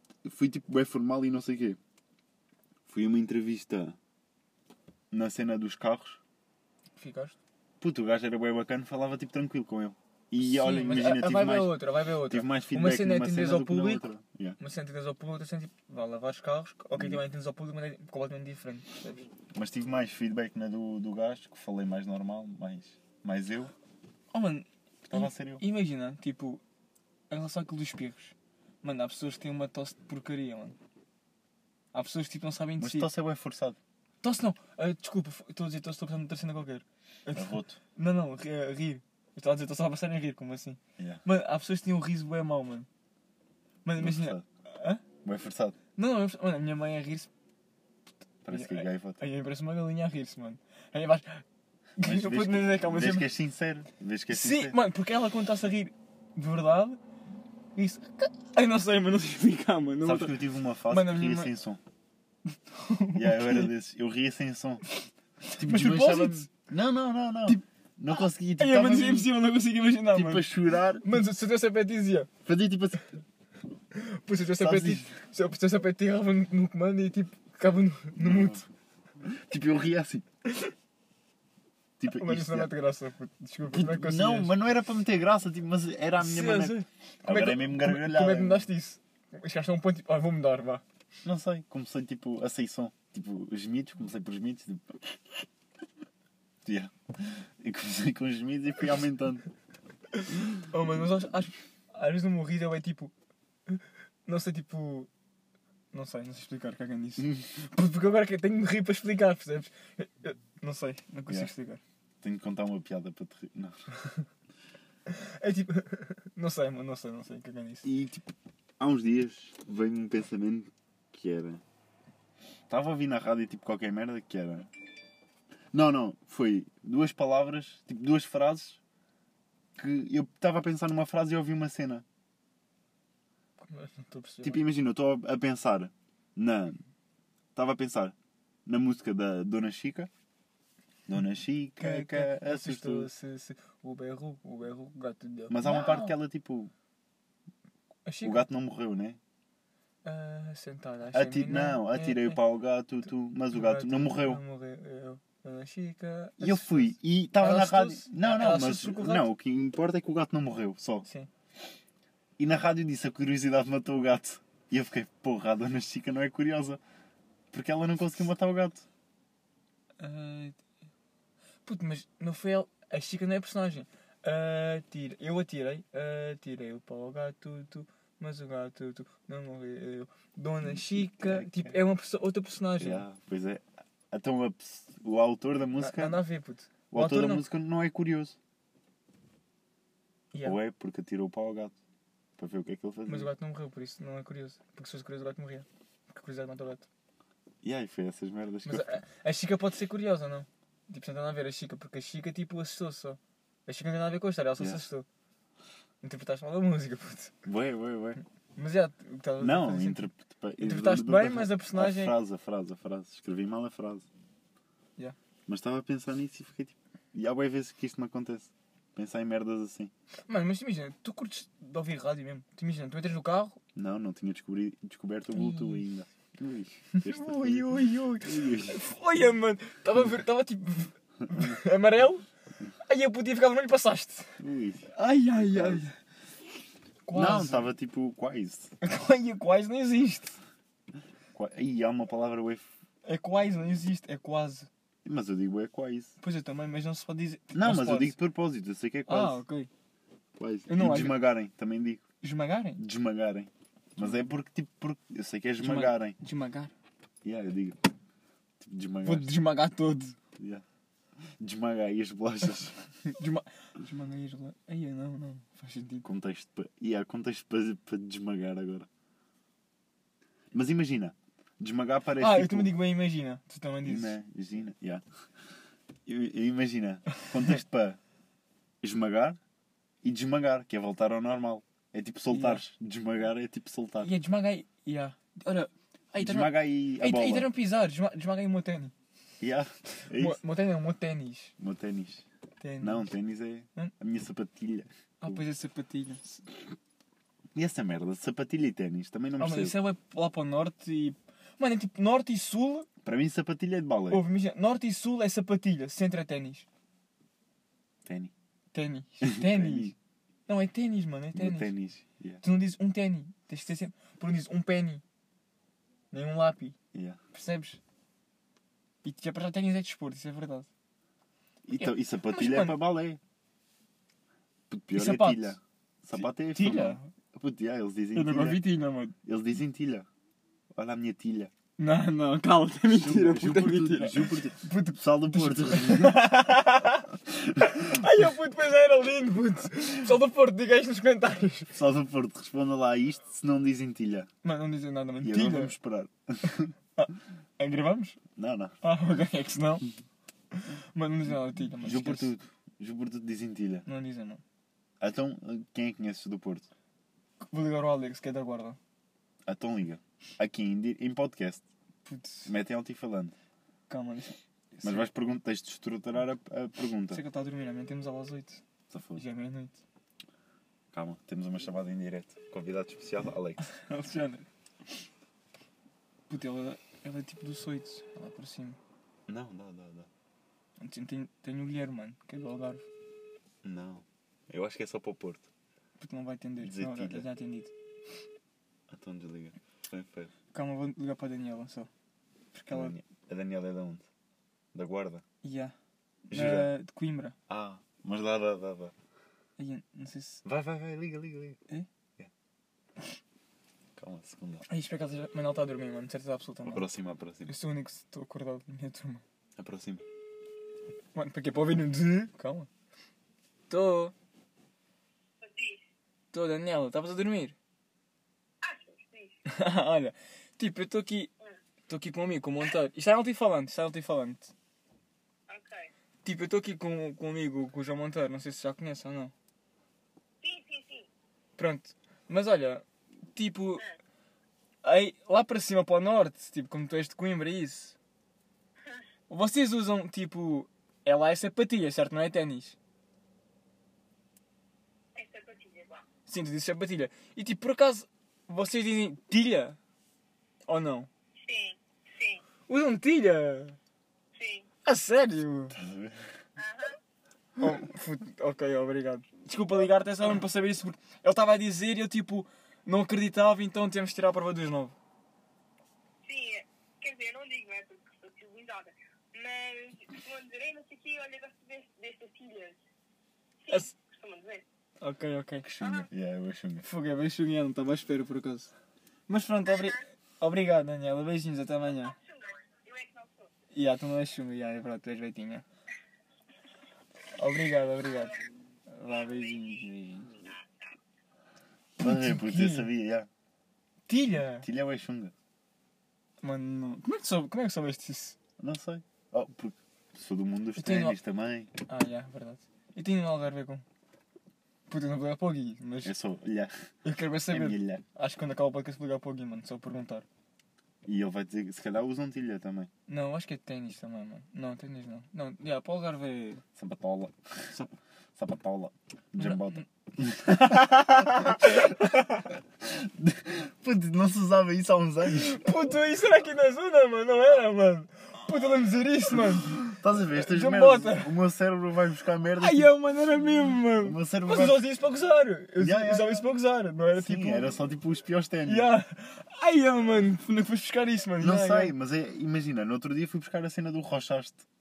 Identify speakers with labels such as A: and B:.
A: Fui tipo bem formal e não sei o quê. Fui a uma entrevista na cena dos carros.
B: Ficaste.
A: Puta, o gajo era bem bacana, falava tipo tranquilo com ele. E
B: Sim,
A: olha,
B: mas
A: imagina,
B: a, a
A: tive
B: vibe
A: mais.
B: é outra, a vibe é outra.
A: Tive mais
B: uma
A: feedback
B: cena é
A: numa
B: atenderes
A: cena
B: ao
A: do que na
B: público.
A: outra. Yeah.
B: Uma cena tendes ao público, outra cena tipo. Vá lavar os carros.
A: Hum.
B: Ok, também tendes ao público, mas é completamente diferente, percebes?
A: Mas tive mais feedback na do, do gajo, que falei mais normal, mais, mais eu.
B: Oh, mano,
A: Estava a ser eu.
B: imagina, tipo. Em relação àquilo dos espirros. Mano, há pessoas que têm uma tosse de porcaria, mano. Há pessoas que tipo não sabem
A: Mas
B: decidir.
A: tosse é bem forçado.
B: Tosse não. Ah, desculpa, f- estou a dizer tosse, estou a pensar noutra cena qualquer. Ah,
A: Arroto.
B: Não, não, ri- ah, rir. Eu estava a dizer, estou só a pensar em rir, como assim?
A: Yeah.
B: Mano, há pessoas que tinham um riso bem mau, mano. Mano,
A: Bem
B: imagina.
A: forçado.
B: Hã?
A: Bem forçado.
B: Não, não, eu- mano, a minha mãe a rir-se.
A: Parece que é
B: Ai,
A: gaivota.
B: Aí parece uma galinha a rir-se, mano. Aí vais.
A: Mas
B: Eu
A: vês
B: puto, não, não, calma,
A: Vês
B: sempre-
A: que és sincero. Vês que és
B: é Sim,
A: sincero.
B: mano, porque ela quando está-se a rir de verdade, isso. Ai, não sei, mas não sei explicar, mano. Não
A: Sabes
B: tô-
A: que eu tive uma fase
B: Mano, a
A: que
B: minha
A: ria
B: mãe-
A: sem som. yeah, eu era desses. Eu ria sem som. Tipo,
B: Mas Tipo
A: desmanchava-me.
B: propósito?
A: Não, não, não, não. Não conseguia, tipo,
B: É,
A: estava
B: mas isso é
A: mesmo,
B: impossível, não consigo imaginar,
A: tipo
B: mano.
A: a chorar.
B: Mano, se o teu sapete dizia.
A: Fazia tipo assim.
B: Pô, se o teu
A: Sabes
B: sapete. Se o teu sapete tirava no, no comando e tipo, ficava no, no mute.
A: Tipo, eu ria assim. Tipo,
B: Mano, isso
A: isto
B: não
A: é-
B: mete graça, puto. Desculpa, como é que
A: Puto,
B: conseguias?
A: não, mas não era para meter graça, tipo, mas era a minha
B: Sim,
A: maneira.
B: sim. Como
A: Agora
B: é
A: é,
B: que-
A: mesmo
B: Como,
A: gargalhada.
B: como é que mudaste isso? Chegaste a um ponto tipo, ah, vou mudar, vá.
A: Não sei, comecei tipo a sair som. Tipo, gemidos, comecei por gemidos. Tipo... Yeah. E comecei com gemidos e fui aumentando.
B: Oh, mano, mas acho, acho- às vezes o meu riso é tipo. Não sei, tipo. Não sei, não sei explicar, é caga nisso. Puto, Porque agora que eu tenho de rir para explicar, percebes? Eu- eu- Não sei, não consigo
A: Yeah.
B: explicar.
A: Tenho que contar uma piada para te rir. Não.
B: É tipo. Não sei, mano, não sei, não sei, é caga nisso.
A: E tipo, há uns dias veio-me um pensamento que era. Estava a ouvir na rádio tipo qualquer merda que era. Não, não, foi duas palavras, tipo duas frases que eu estava a pensar numa frase e ouvi uma cena.
B: Mas Não estou a perceber.
A: Tipo, imagina, eu estou a a pensar na. Estava a pensar na música da Dona Chica. Dona Chica que assustou.
B: assustou-se. se- O berro, o berro, o gato deu.
A: Mas há uma parte que ela tipo. O gato não morreu, né?
B: Ah, sentada. à
A: Ati...
B: chaminé.
A: Não, atirei
B: É, é.
A: o pau ao gato, tu, mas o gato não morreu.
B: Não morreu. Eu, Dona Chica.
A: E eu fui e estava
B: Ela
A: na rádio.
B: assustou-se?
A: Não,
B: Ela
A: não, mas
B: assustou-se com o gato?
A: não, o que importa é que o gato não morreu, só.
B: Sim.
A: E na rádio disse a curiosidade matou o gato. E eu fiquei, porra, a dona Chica não é curiosa. Porque ela não conseguiu matar o gato.
B: Ah, Puto, mas não foi ela. A Chica não é personagem. Atira. Eu atirei. Atirei o pau ao gato, tu, mas o gato tu, não morreu. Dona Chica.
A: Chica.
B: Tipo, é uma perso- outra personagem.
A: Já, pois é. Então a pes- o autor da
B: Música.
A: música.
B: Nada a ver, puto.
A: O autor da
B: não.
A: música não é curioso.
B: Yeah.
A: Ou é porque atirou o pau ao gato. Para ver o que é que ele fazia.
B: Mas o gato não morreu, por isso não é curioso. Porque se fosse curioso, o gato morria. Porque curiosidade mata o gato.
A: E aí foi essas merdas que
B: Mas
A: eu...
B: a, a Chica pode ser curiosa, não? Tipo, não tem nada a ver a Chica, porque a Chica, tipo, assustou só. A Chica não tem nada a ver com a história, ela só
A: Yeah.
B: se assustou. Interpretaste mal a música, puto.
A: Ué, ué, ué.
B: Mas é, o que estava a
A: Não, tipo,
B: fazer sentido.
A: interpreta-
B: Interpretaste bem, mas a personagem-
A: A frase, a frase, a frase. Escrevi mal a frase.
B: Yeah.
A: Mas estava a pensar nisso e fiquei tipo... E há bem vezes que isto me acontece. Pensar em merdas assim.
B: Mano, mas imagina, tu curtes de ouvir rádio mesmo. Tu imagina, tu entras no carro.
A: Não, não tinha descobri... descoberto o Bluetooth
B: Ih.
A: ainda. Ui, esta
B: Ui,
A: foi-
B: ui, ui.
A: Ui.
B: Olha, mano, estava a ver, estava tipo. amarelo. Aí eu podia ficar vermelho e passaste.
A: Ui.
B: Ai, ai, ai. Quase.
A: Não, estava tipo quase.
B: Olha, quase não existe.
A: Qua- Ih, há uma palavra ué,
B: É quase, não existe, é quase.
A: Mas eu digo é quase.
B: Pois eu também, mas não se pode dizer.
A: Não,
B: se
A: mas eu
B: pode.
A: digo de propósito, eu sei que é
B: Ah,
A: quase.
B: ok.
A: quase.
B: Eu não
A: e
B: acho-
A: desmagarem, também digo.
B: Esmagarem?
A: Desmagarem. Mas é porque, tipo, porque eu sei que é esmagarem.
B: Desmagar.
A: Yeah, eu digo. Tipo,
B: Vou
A: desmagar.
B: desmagar todo.
A: Yeah. Desmagar e as bolachas.
B: Desma... Desmagar as lá. Ai, não, não. Faz sentido.
A: contexto para. Yeah, contexto para, para desmagar agora. Mas imagina, desmagar parece.
B: ah, eu
A: tipo,
B: também digo bem, imagina. Tu também dizes.
A: Imagina, yeah. Eu- eu imagina, contexto para esmagar e desmagar, que é voltar ao normal. É tipo soltares. Desmagar é tipo soltar.
B: E é desmaga aí. Yeah. Ora, aí tá
A: Desmaga aí a
B: Aí aí tá
A: bola.
B: não pisar, desma- desmaga aí o meu ténis.
A: Yeah. É
B: Mo-
A: isso.
B: Meu ténis não, o meu ténis.
A: O meu ténis.
B: Ténis.
A: Não, ténis é
B: Hum?
A: a minha sapatilha.
B: Ah, pois é sapatilha.
A: E essa merda, sapatilha e ténis, também não
B: Ah, mano,
A: percebo.
B: isso é lá para o norte e. Mano, é tipo norte e sul.
A: Para mim, sapatilha é de balé.
B: Ouve, imagina. Norte e sul é sapatilha, centro é ténis.
A: Ténis.
B: Ténis. Ténis. não, é ténis, mano, é
A: Ténis. No
B: ténis.
A: ténis. Yeah.
B: Tu não dizes um ténis. Tens de ser sempre. Por um dizes um penny. Nem um lápis.
A: Yeah.
B: Percebes? E já para já ténis é desporto, isso é verdade.
A: Então, e
B: Mas
A: sapatilha é
B: quando-
A: para balé. Puto,
B: E
A: pior é
B: sapato?
A: tilha. Sapato é
B: Tilha?
A: Puto, yeah, eles dizem
B: Eu não
A: tilha.
B: ouvi tilha, mano.
A: Eles dizem tilha. Olha a minha tilha.
B: Não, não, calma, é mentira,
A: Juro
B: puta
A: por tudo,
B: mentira.
A: Juro por tudo.
B: Puto,
A: Pessoal do Porto.
B: ai, eu puto, pois era lindo, puto. Pessoal do Porto, diga isto nos comentários.
A: Pessoal do Porto, responda lá a isto se não dizem tilha.
B: Mano, não dizem nada, mano.
A: E agora
B: Tilha.
A: vamos esperar.
B: Ah, gravamos?
A: Não, não.
B: Ah, ok, é que se não. Mano, não dizem nada, tilha, mano.
A: Juro por
B: esquece.
A: tudo. Juro por tudo dizem tilha.
B: Não dizem, não.
A: Então, quem é que conheces do Porto?
B: Vou ligar ao Alex, que é da guarda.
A: Então liga. Aqui em, di- em podcast.
B: Putz,
A: Metem alto e falando.
B: calma, deixa.
A: Mas
B: Sim.
A: vais perguntar, tens de estruturar a, a pergunta.
B: Sei que ele está a dormir, amanhã temos aula às 8.
A: Só foda.
B: Já é meia-noite.
A: Calma, temos uma chamada em direto. Convidado especial, Alex.
B: Alexandre. Puta, ela, ela é tipo do Soito, ela é para cima.
A: Não, não, não, não.
B: Antes tenho, tenho o Guilherme, mano, que é do Algarve.
A: Não. Eu acho que é só para o Porto.
B: Porque não vai atender. Não,
A: Desatilha.
B: já, já atendido.
A: Então desliga. Bem feito.
B: Calma, vou ligar para a Daniela só. Porque ela.
A: A Daniela é de onde? Da Guarda?
B: Ya. É.
A: Jura?
B: Da- De Coimbra.
A: Ah, mas dá, dá, dá, dá.
B: Aí, não sei se.
A: Vai, vai, vai, liga, liga, liga.
B: É?
A: É. Calma, segunda.
B: Ai, espera que ela esteja- Mas não está a dormir, mano, de certeza absoluta. Mano.
A: Aproxima, aproxima.
B: Eu sou o único que estou acordado na minha turma.
A: Aproxima.
B: Mano, para quê? Para ouvir no de. Calma. Estou. Estou, Daniela, estavas a dormir? Olha, tipo, eu estou aqui. Estou aqui com um amigo, com um montar. Isto é altifalante, isto é altifalante.
C: Ok.
B: Tipo, eu estou aqui com, com um amigo, com o João Monteiro, não sei se já conhece ou não.
C: Sim, sim, sim.
B: Pronto, mas olha, tipo, aí, lá para cima, para o norte, tipo, como tu és de Coimbra, é isso. Vocês usam, tipo, é lá é sapatilha, certo? Não é ténis?
C: Esta partilha lá.
B: Sim, tu dizes sapatilha. E tipo, por acaso, vocês dizem tilha? Ou não?
C: Sim, sim,
B: Usam tilha?
C: sim.
B: A sério?
C: Aham.
B: Oh, fut- ok, obrigado. Desculpa ligar-te, é só mesmo para saber isso, porque ele estava a dizer e eu, tipo, não acreditava, então temos de tirar a prova dos nove.
C: Sim. é. Quer dizer, eu não digo, não é? Porque sou civilizada. Mas vão dizer, ei, não sei o quê, olha, gosto deste, destas filhas. Sim,
B: As-
C: costumam dizer.
B: Ok, ok.
A: Xunga. Yeah, eu xunga.
B: Foguei, é bem chuguinhando, estava à espera por acaso. Mas pronto, obri- obrigado Daniela, beijinhos, até amanhã.
C: Chunga, eu é que não sou.
B: E yeah, tu não és chunga, yeah, pronto, tu és beitinha. Obrigado, obrigado. Vá, beijinhos, beijinhos.
A: Mas é, puto, eu
B: Tilha.
A: sabia, yeah.
B: Tilha!
A: Tilha ou é xunga?
B: Mano, não- como é que, soube, como é que soubeste isso?
A: Não sei. Oh, porque sou do mundo dos
B: Eu tenho-
A: ténis também.
B: Ah, já, yeah, verdade. E tenho um algarve com. Puta, eu não vou ligar para o Gui, mas
A: Eu sou, É yeah.
B: eu
A: É
B: quero bem
A: minha
B: saber.
A: ilha.
B: Acho que quando acaba o podcast vou ligar para o Gui, mano, só perguntar.
A: E ele vai dizer que se calhar usam tilha também.
B: Não, acho que é ténis também, mano. Não, ténis não. Não, já, yeah, para o algarve é.
A: Sapatola.
B: Sap-
A: Sapatola.
B: Não-
A: Jambota. Puto, não se usava isso há uns anos.
B: Puto, isso era aqui na zona, mano, não era, mano. Puto, eu lembro dizer isso, mano.
A: Estás a ver? Estas
B: Jambota.
A: merdas. O meu cérebro vai buscar merda. tipo,
B: Ai, eu, mano, era mesmo,
A: O
B: mano.
A: meu cérebro
B: Mas
A: vai...
B: usava isso para gozar. Eu
A: Ya, ya,
B: usava
A: ya.
B: isso para gozar, não era
A: Sim,
B: tipo.
A: era só tipo os piores ténis.
B: Ya. Ai, eu, mano, onde é que foste buscar isso, mano?
A: Não
B: Ya,
A: sei,
B: ya.
A: mas é, imagina, no outro dia fui buscar a cena do rochaste.